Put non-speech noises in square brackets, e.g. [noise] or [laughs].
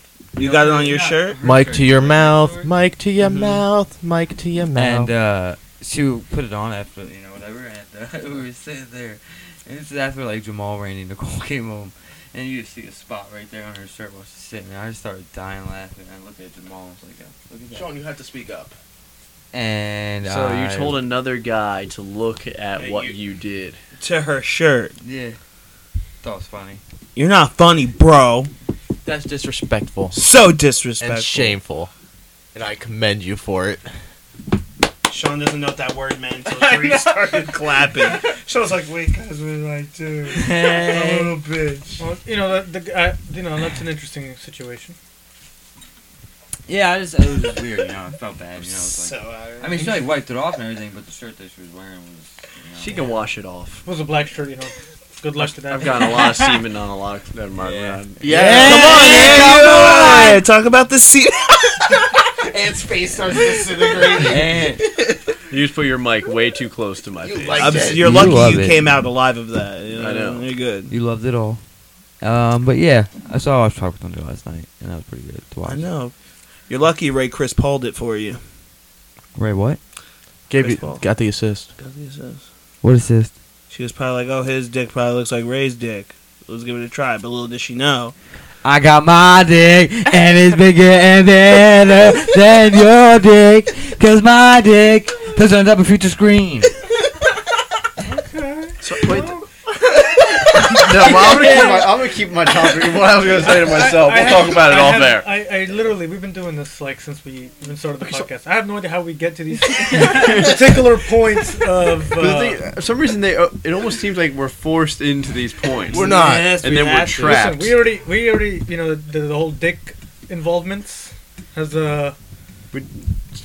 You got it on your shirt. Mike to your mouth, Mike to your mouth, Mike to your mouth. And uh, she put it on after you know whatever. And uh, [laughs] we were sitting there, and this is after like Jamal, Randy, Nicole [laughs] came home, and you just see a spot right there on her shirt while she's sitting. there. I just started dying laughing. I looked at Jamal. I was like, oh, look at that. you have to speak up. And So I, you told another guy to look at Hey, what you- you did. To her shirt. Yeah. That was [laughs] funny. You're not funny, bro. That's disrespectful So disrespectful. and shameful. And I commend you for it. Sean doesn't know what that word meant until Sharif started clapping. Sean's like, wait, guys, what did I [laughs] do? I'm a little bitch. Well, you know that the guy. You know that's an interesting situation. yeah, I just it was weird. You know, I felt bad. You know, it's So like. I, I mean, she like wiped it off and everything, but the shirt that she was wearing was. You know, She can wash it off. It was a black shirt. You know. Good luck to that. I've gotten a lot [laughs] of semen on a lot of that mark. Yeah. Yeah. Come on, man, come on. Talk about [laughs] the seat. Ant's face starts [laughs] disintegrating. And- You just put your mic way too close to my face. like- I'm, said, you're you lucky love you it. came out alive of that. You know, I know. You're good. You loved it all. Um, but yeah, I saw I watched Talk with Thunder last night, and that was pretty good to watch. I know. You're lucky Ray Chris Paul did for you. Ray, what? Gave you, Baseball. got the assist. What is this? She was probably like, oh, his dick probably looks like Ray's dick. Let's give it a try. But little did she know. I got my dick, and it's bigger and better than your dick, cause my dick does on up a future screen. So, wait. [laughs] no, I'm gonna, keep my, I'm gonna keep my topic. What I was gonna say to myself, I we'll have- talk about it I off have- there. I, I literally, we've been doing this like since we even started the podcast. I have no idea how we get [laughs] to these particular points of. But uh, the thing- for some reason, they uh, it almost seems like we're forced into these points. We're not. and then we're listen, [laughs] trapped. we already, we already, you know, the, the whole dick involvements has uh, a. We-